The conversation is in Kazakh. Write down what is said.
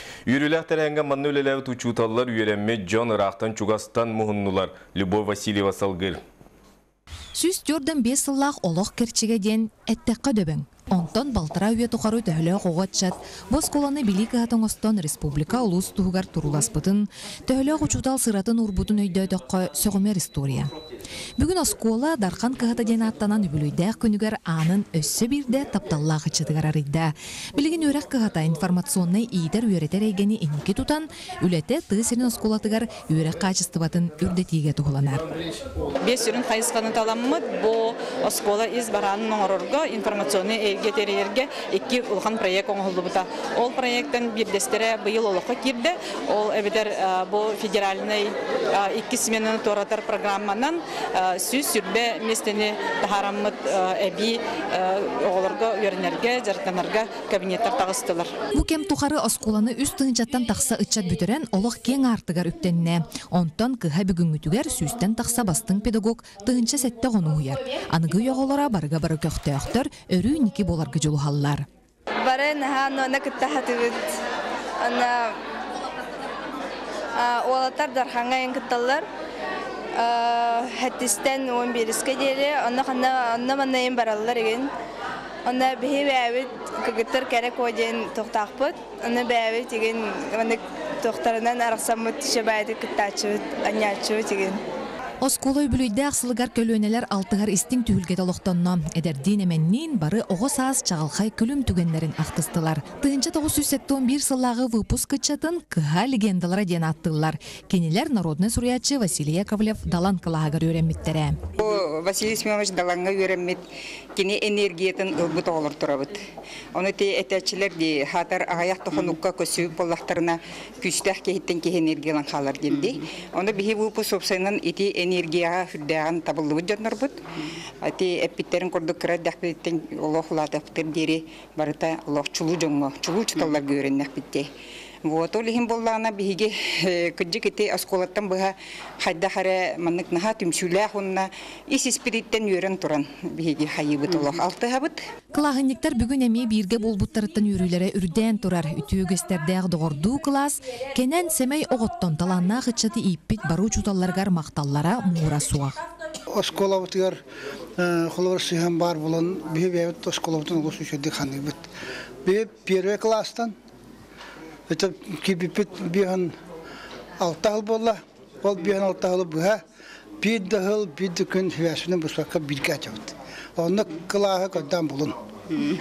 Үйріләқтер әңгі манны өлеләві тұчуталылар үйренме Джон Ирақтан Чугастан мұхыннулар Любовь Васильева Салгыр. Сүз төрден 5 сыллақ олық керчіге ден әттәққа дөбің. Онтон балтыра үйе тухару төһөлө қоғатчат, бос коланы билик атоңостон республика улус тугар туруласпытын, төһөлө учутал сыратын урбутун өйдөтөккө сөгөмер история. Бүгүн оскола дархан кыһата ден аттанан үбүлүйдәк күнүгер анын өссө бирде тапталлаах чытыгар арыйда. Билигин өрәк кыһата информационный иидер үйрәтер эйгени инки тутан, үлете тыысырын осколатыгар үйрәк качестватын үрдетиге тухуланар. Бес үрін қайысқаны таламмыд, бу оскола из баранын оңорорго информационный эйге терерге икки улхан проект оңолду бута. Ол проекттен бирдестере быйыл олоққа кирде. Ол эбидер бу федеральный икки сменаны торатар программанан сүз сүрбе местени тахараммыт эби оғолорго үйренерге, жартанарга кабинеттар тағыстылар. Бу кем тухары осколаны үст тыңчаттан тақса ычат бүтерен олық кең артыгар үттенне. Онтон кыха бүгүн үтүгер сүстен тақса бастың педагог тыңча сетте гону уяр. Аныгы yoğolara барга бары көктөктөр өрүү ники боларгы жолухаллар. Бары наха нона кыттахатыбыт. Ана Олатар дарханга ен кытталар. Хәттистен 11-ске деле, онна ханна онна манна ен бараллар еген. Онна бихи кәрек оден. Онна бәбит еген манна тоқтарынан арақсамыт шабайды кыттачыбыт, анячыбыт еген. Осколой бүлүйдә ақсылыгар көлөнелер алтыгар истин түйілгет олықтонно. Эдердин эменнин бары оғы саас чағалхай күлім түгенлерін ақтыстылар. Тыынча 981 сыллағы выпуск кычатын кыха легендалара ден аттылар. Кенелер народный суриячы Василий Яковлев далан кылагар өреммиттере. Василий Семенович даланга өреммит кини энергиятын ылбыт олар турабыт. Оны те этәчилер ди хатар аяк тохонукка көсү боллахтарына күстәх кехиттен ке энергиялан халар динди. Оны бихи выпуск собсайнан ити энергияға хүрдәгән табылды жоннор бут. Ати эпиттерин кордук кыра дахбиттен Аллах латаптыр дири барыта Аллах чулу жоңго, чулу чуталлар көреннәк битте. Вот ол хим боллана биге кыджы ките асколаттан быха хайда харе маннык наха түмшүлә хунна ис спириттен йөрен туран биге хайыбыт Аллах алты хабыт. Кылагынниктар бүгүн эми бирге болбуттарыттан үрүлөрө үрден турар үтүүгөстердәг догорду класс кенен семей оготтон таланна хычаты иппит бару чуталларгар макталлара мура суак. Осколавтыгар холор сыхан бар булан бие бие осколавтын улусу шөдди ханыбыт. Бие первый класстан это кибипит бихан алтал болла. Ол бихан алтал буха. Бид дахыл бид күн хвясына бусакка бирге чавт. Онны клаха кадан булун.